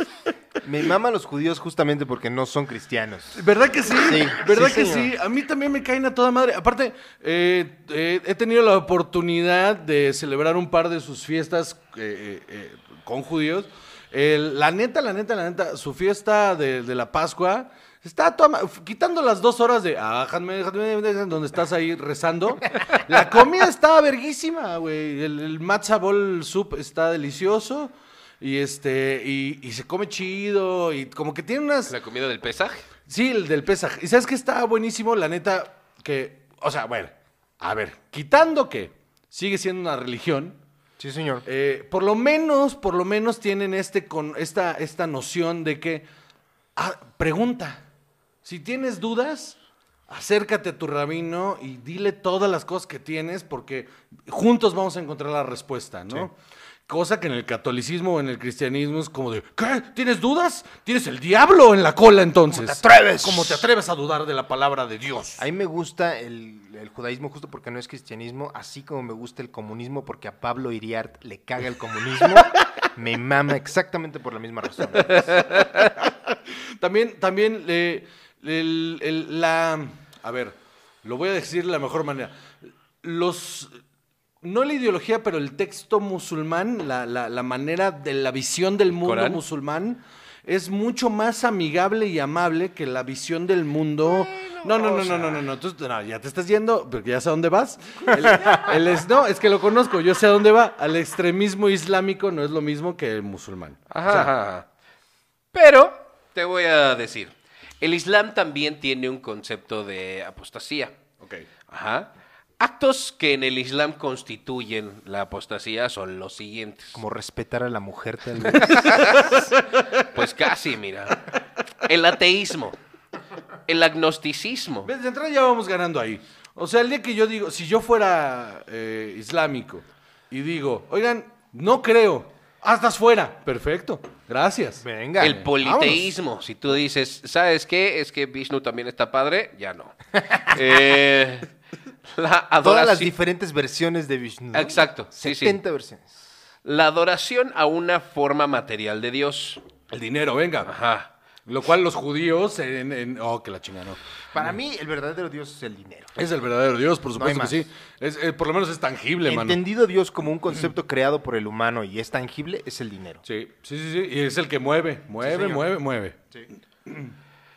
Me maman los judíos justamente porque no son cristianos. ¿Verdad que sí? Sí, ¿Verdad sí, que señor. sí? A mí también me caen a toda madre. Aparte, eh, eh, he tenido la oportunidad de celebrar un par de sus fiestas eh, eh, eh, con judíos. El- la neta, la neta, la neta, su fiesta de, de la Pascua está toda quitando las dos horas de ah, déjame, déjame, déjame", donde estás ahí rezando. La comida está verguísima, güey. El, el matzo ball soup está delicioso. Y este, y, y se come chido. Y como que tiene unas. La comida del pesaje. Sí, el del Pesaj. ¿Y sabes qué está buenísimo? La neta, que, o sea, bueno, a ver, quitando que sigue siendo una religión, Sí, señor. eh, por lo menos, por lo menos tienen este con esta, esta noción de que, ah, pregunta, si tienes dudas, acércate a tu rabino y dile todas las cosas que tienes porque juntos vamos a encontrar la respuesta, ¿no? Cosa que en el catolicismo o en el cristianismo es como de, ¿qué? ¿Tienes dudas? ¿Tienes el diablo en la cola entonces? ¿Cómo te atreves? ¿Cómo te atreves a dudar de la palabra de Dios? A mí me gusta el, el judaísmo justo porque no es cristianismo, así como me gusta el comunismo porque a Pablo Iriart le caga el comunismo, me mama exactamente por la misma razón. También, también eh, el- el- la... A ver, lo voy a decir de la mejor manera. Los... No la ideología, pero el texto musulmán, la, la- la manera de la visión del mundo ¿Corán? musulmán, es mucho más amigable y amable que la visión del mundo. no, no, no, no, no, no, no, Entonces, no, ya te estás yendo, porque ya sé a dónde vas. El- el es- no, es que lo conozco, yo sé a dónde va. Al extremismo islámico no es lo mismo que el musulmán. Ajá, ajá, ajá. Pero te voy a decir, el Islam también tiene un concepto de apostasía. Ok. Ajá. Actos que en el Islam constituyen la apostasía son los siguientes. Como respetar a la mujer tal vez. Pues casi, mira. El ateísmo, el agnosticismo. ¿Ves? De entrada ya vamos ganando ahí. O sea, el día que yo digo, si yo fuera eh, islámico y digo, oigan, no creo, ah, estás fuera. Perfecto, gracias. Venga. El politeísmo, si tú dices, ¿sabes qué? Es que Vishnu también está padre, ya no. Eh, la Todas las diferentes versiones de Vishnu. Exacto, sí, sí. 70 versiones. la adoración a una forma material de Dios. El dinero, venga. Ajá. Lo cual los judíos en... en- oh, que la chinga, no. Para mí, el verdadero Dios es el dinero. Es el verdadero Dios, por supuesto que más. sí. Es, eh, por lo menos es tangible, mano. Entendido Dios como un concepto creado por el humano y es tangible, es el dinero. Sí, sí, sí, sí. Y es el que mueve, mueve, señor. mueve, mueve.